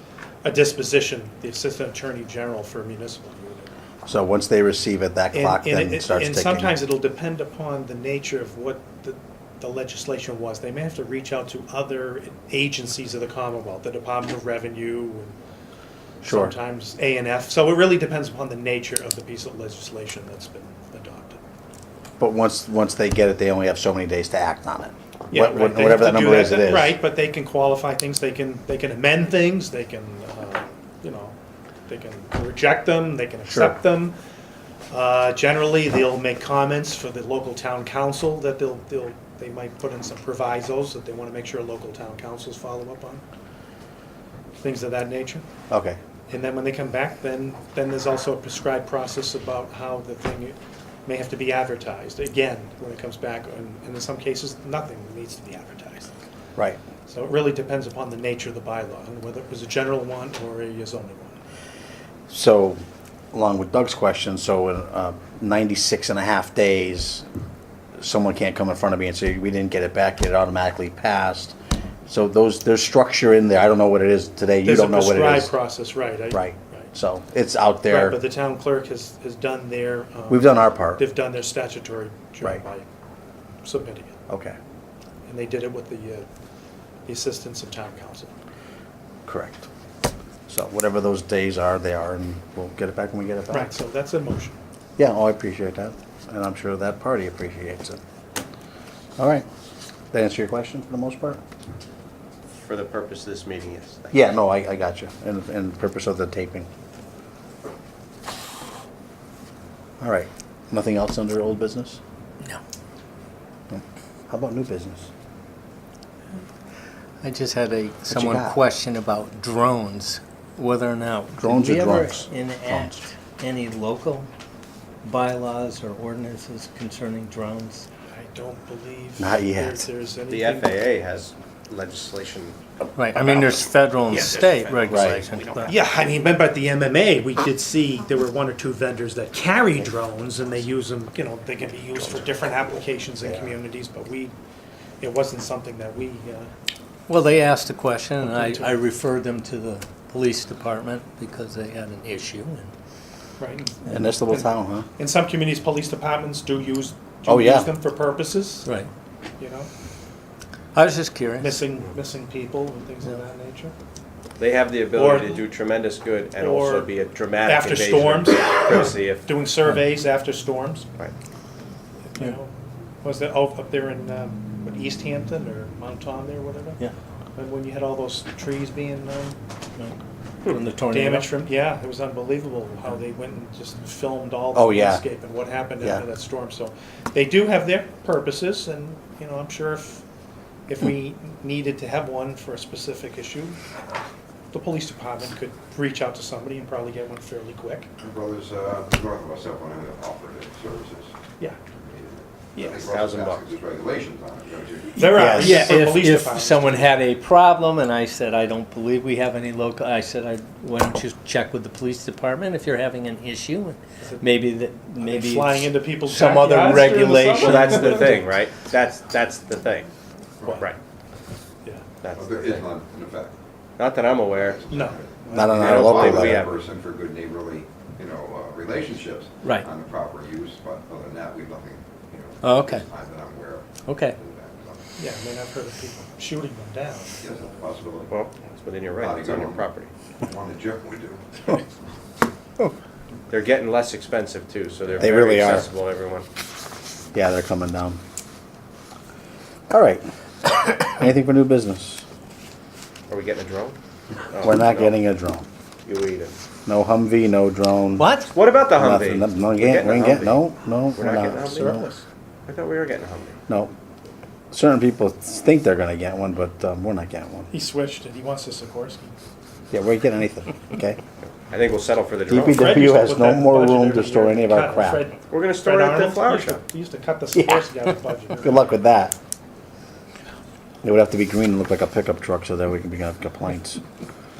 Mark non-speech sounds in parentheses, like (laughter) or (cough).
a disposition, the Assistant Attorney General for a municipal unit. So once they receive it, that And- clock and then it- starts ticking. And sometimes it'll depend upon the nature of what the, the legislation was. They may have to reach out to other agencies of the Commonwealth, the Department of Revenue, and Sure. sometimes A and F. So it really depends upon the nature of the piece of legislation that's been adopted. But once, once they get it, they only have so many days to act on it. Yeah, What- right. They Whatever that have to do number is, it is. Right, but they can qualify things, they can, they can amend things, they can, uh, you know, they can reject them, they can Sure. accept them. Uh, Generally, they'll make comments for the local town council that they'll, they'll, they might put in some provisos that they want to make sure local town councils follow up on. Things of that nature. Okay, And then when they come back, then, then there's also a prescribed process about how the thing may have to be advertised, again, when it comes back, and and in some cases, nothing needs to be advertised. right. So it really depends upon the nature of the bylaw, and whether it was a general one or a zoning one. So, along with Doug's question, so in uh, 96 and a half days, someone can't come in front of me and say, we didn't get it back, it automatically passed. So those, there's structure in there, I don't know what it is today, you don't know what There's a it prescribed is. process, right. I- Right, Right, so it's out Right, but there, the town clerk has, has done their. um, we've done our part, They've done their statutory job Right. by submitting it, okay, and they did it with the, uh, the assistance of town council. correct. So whatever those days are, they are, and we'll get it back when we get it back. Right, so that's a motion. Yeah, oh, I appreciate that, and I'm sure that party appreciates it. All right, that answer your question for the most part? For the purpose of this meeting, yes. Thank you. Yeah, no, I, I got you, and, and purpose of the taping. All right, nothing else under old business? No. No. How about new business? I just had a, someone got? question about drones, whether or not. Drones did or we ever drunks? Drunks. Enact any local bylaws or ordinances concerning drones? I don't believe. Not there- yet. There's The anything. FAA has legislation. Right, I mean, there's federal and Yeah, there's state federal. regulation. We don't but- Yeah, I mean, remember at the MMA, we did see there were one or two vendors that carry drones and they use them, you know, they can be used for different applications in communities, but we, it wasn't something that we, uh, Well, they asked a question, and I, Okay. I referred them to the police department because they had an issue. and- right? In this little town, huh? In some communities, police departments do use, Oh, do yeah. use them for purposes, Right. you know, I was just curious. missing, missing people and things of that nature. They have the ability Or- to do tremendous good and or also be a dramatic after invasion storms. of privacy if, Doing surveys after storms, right. you Yeah. know, was that, oh, up there in, um, what, East Hampton or Mount Tom there, whatever? Yeah. Remember when you had all those trees being, um, From the tornado. damage from, yeah, it was unbelievable how they went and just filmed all the Oh, yeah. landscape and what happened Yeah. after that storm. So they do have their purposes and, you know, I'm sure if, if we needed to have one for a specific issue, the police department could reach out to somebody and probably get one fairly quick. My brother's uh, north of us up on him that offered it services. Yeah. Yes. Thousand bucks. There's regulations on it, don't you? There are, Yes. yeah, for If, police if departments. someone had a problem and I said, I don't believe we have any local, I said, I, why don't you check with the police department if you're having an issue? it- Maybe that, They're maybe Flying it's- into people's. some other backyards during the regulation. Well, summer. that's the thing, right? That's, that's the thing. Right. Right, Yeah. that's But the There is thing. none in effect. Not that I'm aware. No. Not on I our don't local believe we level. have- Person for good neighborly, you know, uh, relationships. Right. On the proper use, but other than that, we've nothing, you know. Oh, okay. this Time that I'm aware of. Okay, Yeah, I mean, I've heard of people shooting them down. Yes, that's a possibility. Well, it's within your right, it's on your property. One that Jeff would do. They're getting less expensive too, so they're They very really are. accessible, to everyone. Yeah, they're coming down. All right, (coughs) anything for new business? Are we getting a drone? Oh, We're not no. getting a drone. You eat it. No Humvee, no drone. what? What about the Nothing, Humvee? nothing, no, We're we ain't a getting, Humvee. no, no, We're not getting a no. Humvee? I thought we were getting a Humvee. No, certain people think they're gonna get one, but, um, we're not getting one. He switched it. He wants a Sikorsky. Yeah, we're getting anything, okay? I think we'll settle for the drone. DPW Fred used to has put no that more budget room every to store year. any of our Cut- crap. Fred- We're gonna Fred store it at the Arnold flower used to- shop. He used to cut the Yeah. Sikorsky out of the budget. Good luck with that. It would have to be green and look like a pickup truck so that we can begin complaints.